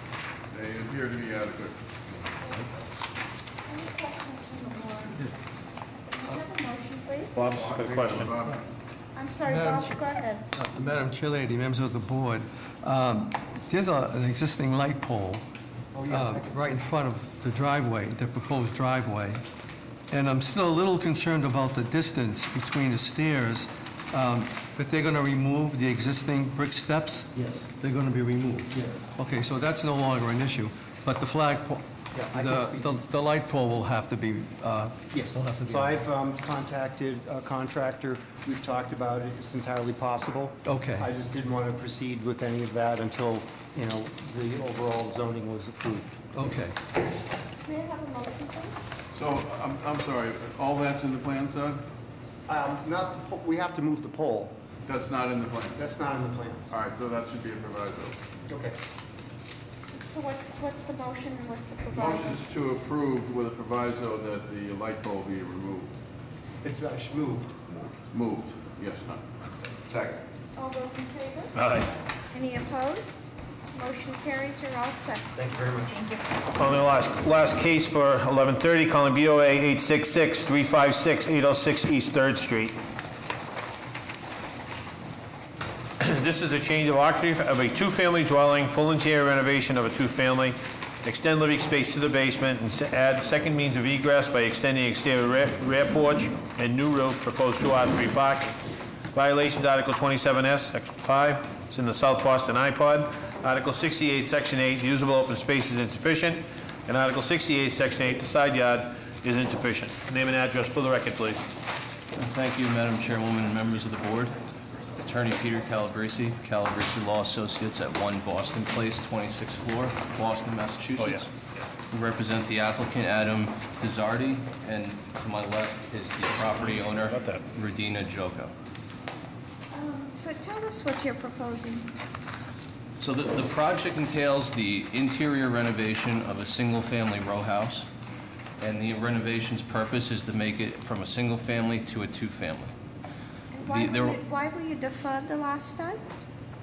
They appear to be adequate. Can we have a motion, please? Bob's got a question. Bob, I'm sorry, Madam Bob, go ahead. Uh, Madam Chairlady, members of the board, um, there's a- an existing light pole Oh, uh, right in front of the driveway, the proposed driveway, and I'm still a little concerned about the distance between the stairs, um, but they're going to remove the existing brick steps? Yes, They're going to be removed? yes. Okay, so that's no longer an issue, but the flag, po- Yeah, I can the- speak. the the light pole will have to be... uh, Yes. will have to be- So I've um, contacted a contractor. We've talked about it. It's entirely possible. Okay. I just didn't want to proceed with any of that until, you know, the overall zoning was approved. Okay. May I have a motion, please? So, I'm, I'm sorry, all that's in the plan, Doug? Um, Not, the po- we have to move the pole. That's not in the plan? That's not in the plans. All right, so that should be a proviso. Okay. So what's, what's the motion, and what's the proposal? Motion is to approve with a proviso that the light pole be removed. It's uh, sh- moved. Moved, yes, no. Second. All those in favor? Aye. Any opposed? Motion carries, you're all set. Thank you very much. Thank you. On the last, last case for 11:30, calling BOA 866-356-806 East Third Street. This is a change of occupancy of a two-family dwelling, full interior renovation of a two-family, extend living space to the basement, and se- add second means of egress by extending exterior rear- rear porch and new roof, proposed two-hour, three-block. Violations, Article 27S, Section 5, it's in the South Boston iPod. Article 68, Section 8, usable open space is insufficient, and Article 68, Section 8, the side yard is insufficient. Name and address for the record, please. Thank you, Madam Chairwoman and members of the board. Attorney Peter Calabrese, Calabrese Law Associates at 1 Boston Place, 26th floor, Boston, Massachusetts. We represent the applicant, Adam Dizzardi, and to my left is the property owner, Radina Joko. Um, So tell us what you're proposing. So the, the project entails the interior renovation of a single-family row house, and the renovation's purpose is to make it from a single-family to a two-family. And Why The- there- were you- why were you deferred the last time?